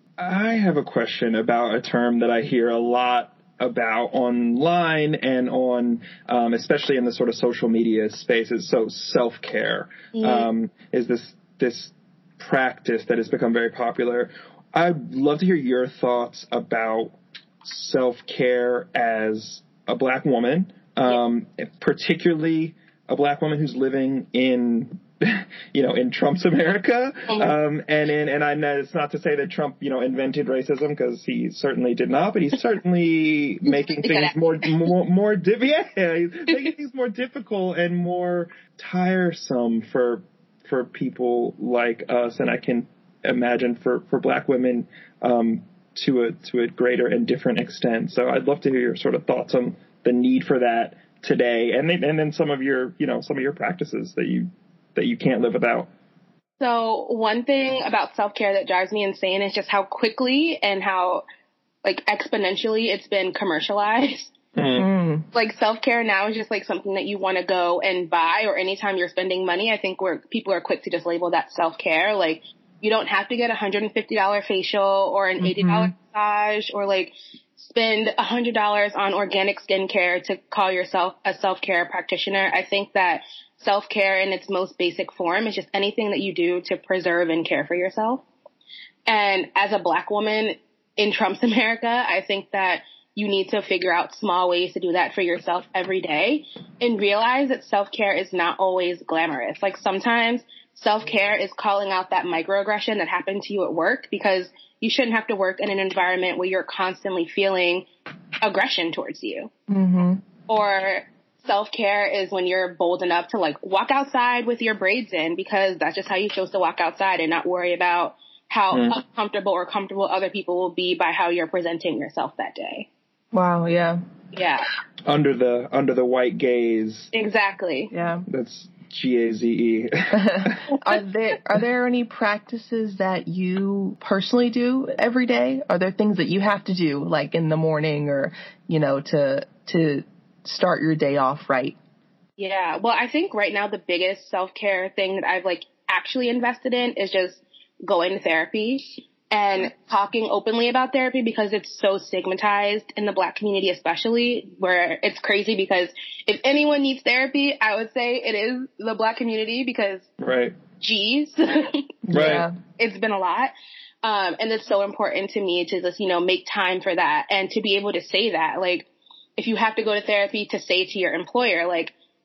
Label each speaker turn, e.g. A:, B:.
A: I have a question about a term that I hear a lot about online and on, um, especially in the sort of social media spaces. So self care um, is this this practice that has become very popular. I'd love to hear your thoughts about self care as a black woman, um, particularly a black woman who's living in you know, in Trump's America. Um, and in, and I know it's not to say that Trump, you know, invented racism because he certainly did not, but he's certainly making things more, more, more, diff- yeah, he's making things more difficult and more tiresome for, for people like us. And I can imagine for, for black women, um, to a, to a greater and different extent. So I'd love to hear your sort of thoughts on the need for that today and then, and then some of your, you know, some of your practices that you that you can't live without?
B: So one thing about self care that drives me insane is just how quickly and how like exponentially it's been commercialized. Mm. Like self care now is just like something that you want to go and buy, or anytime you're spending money, I think where people are quick to just label that self care. Like you don't have to get a hundred and fifty dollar facial or an eighty dollar mm-hmm. massage or like spend a hundred dollars on organic skincare to call yourself a self care practitioner. I think that self care in its most basic form is just anything that you do to preserve and care for yourself. And as a black woman in Trump's America, I think that you need to figure out small ways to do that for yourself every day and realize that self care is not always glamorous. Like sometimes self care is calling out that microaggression that happened to you at work because you shouldn't have to work in an environment where you're constantly feeling aggression towards you. Mm-hmm. Or self care is when you're bold enough to like walk outside with your braids in because that's just how you chose to walk outside and not worry about how mm. uncomfortable or comfortable other people will be by how you're presenting yourself that day.
C: Wow, yeah.
B: Yeah.
A: Under the under the white gaze.
B: Exactly.
C: Yeah.
A: That's G A Z E.
C: Are there are there any practices that you personally do every day? Are there things that you have to do like in the morning or, you know, to to start your day off right?
B: Yeah. Well, I think right now the biggest self care thing that I've like actually invested in is just going to therapy and talking openly about therapy because it's so stigmatized in the black community, especially where it's crazy because if anyone needs therapy, I would say it is the black community because,
A: right.
B: geez,
A: right.
B: it's been a lot. Um, and it's so important to me to just, you know, make time for that and to be able to say that, like, if you have to go to therapy to say to your employer, like,